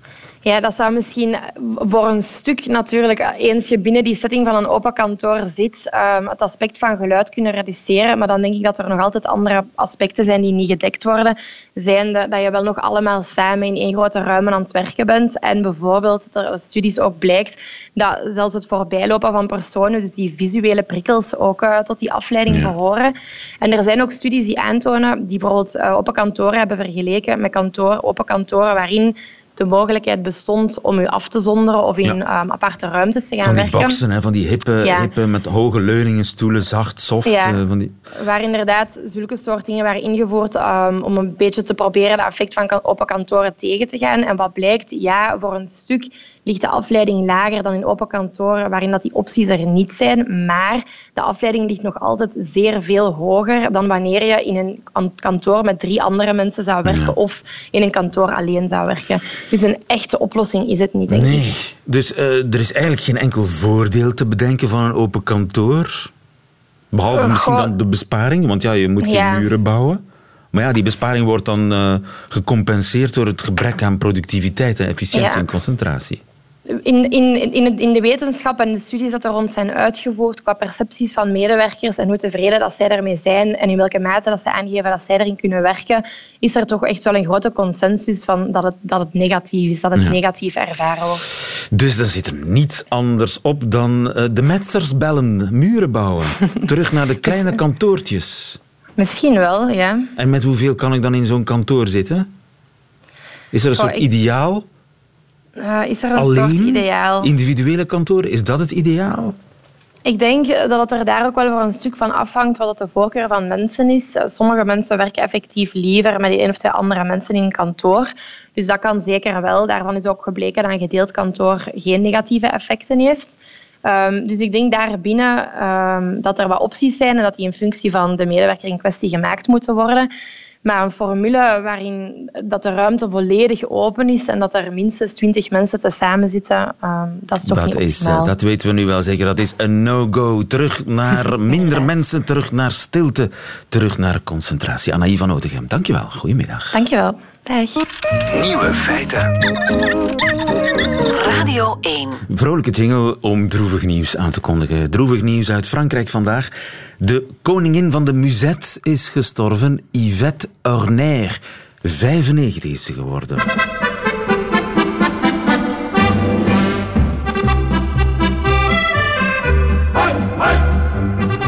Ja, dat zou misschien voor een stuk natuurlijk, eens je binnen die setting van een open kantoor zit, um, het aspect van geluid kunnen reduceren. Maar dan denk ik dat er nog altijd andere aspecten zijn die niet gedekt worden. Zijnde dat je wel nog allemaal samen in één grote ruimte aan het werken bent. En bijvoorbeeld, er uit studies ook blijkt dat zelfs het voorbijlopen van personen, dus die visuele prikkels, ook uh, tot die afleiding ja. behoren. En er zijn ook studies die aantonen, die bijvoorbeeld uh, open kantoren hebben vergeleken met kantoor, open kantoren waarin de mogelijkheid bestond om u af te zonderen of in ja. um, aparte ruimtes te gaan van die werken. Boxen, hè, van die hippe, ja. hippe met hoge leuningen, stoelen, zacht, soft. Ja. Uh, van die... Waar inderdaad zulke soort dingen waren ingevoerd um, om een beetje te proberen dat effect van open kantoren tegen te gaan. En wat blijkt, ja, voor een stuk ligt de afleiding lager dan in open kantoren, waarin dat die opties er niet zijn. Maar de afleiding ligt nog altijd zeer veel hoger dan wanneer je in een kantoor met drie andere mensen zou werken ja. of in een kantoor alleen zou werken. Dus een echte oplossing is het niet, denk nee. ik. Dus uh, er is eigenlijk geen enkel voordeel te bedenken van een open kantoor? Behalve misschien dan de besparing, want ja, je moet geen ja. muren bouwen. Maar ja, die besparing wordt dan uh, gecompenseerd door het gebrek aan productiviteit en efficiëntie ja. en concentratie. In, in, in, in, de wetenschap en de studies dat er rond zijn uitgevoerd qua percepties van medewerkers en hoe tevreden dat zij daarmee zijn en in welke mate dat zij aangeven dat zij erin kunnen werken, is er toch echt wel een grote consensus van dat het, dat het negatief is, dat het ja. negatief ervaren wordt. Dus dan zit er niets anders op dan uh, de metsers bellen, muren bouwen, terug naar de kleine kantoortjes. Misschien wel, ja. En met hoeveel kan ik dan in zo'n kantoor zitten? Is er een soort ik... ideaal? Uh, is er een Alleen soort ideaal? individuele kantoren, is dat het ideaal? Ik denk dat het er daar ook wel voor een stuk van afhangt wat de voorkeur van mensen is. Sommige mensen werken effectief liever met één of twee andere mensen in een kantoor. Dus dat kan zeker wel. Daarvan is ook gebleken dat een gedeeld kantoor geen negatieve effecten heeft. Um, dus ik denk daarbinnen um, dat er wat opties zijn en dat die in functie van de medewerker in kwestie gemaakt moeten worden. Maar een formule waarin dat de ruimte volledig open is en dat er minstens twintig mensen te samen zitten, um, dat is toch dat niet is, optimaal. Dat weten we nu wel zeker. Dat is een no-go. Terug naar minder mensen, terug naar stilte, terug naar concentratie. Annaïe van Otegem, dankjewel. Goedemiddag. Dankjewel. Dag. Nieuwe feiten. Radio 1. Vrolijke jingle om droevig nieuws aan te kondigen. Droevig nieuws uit Frankrijk vandaag. De koningin van de musette is gestorven, Yvette Horner. 95 is ze geworden.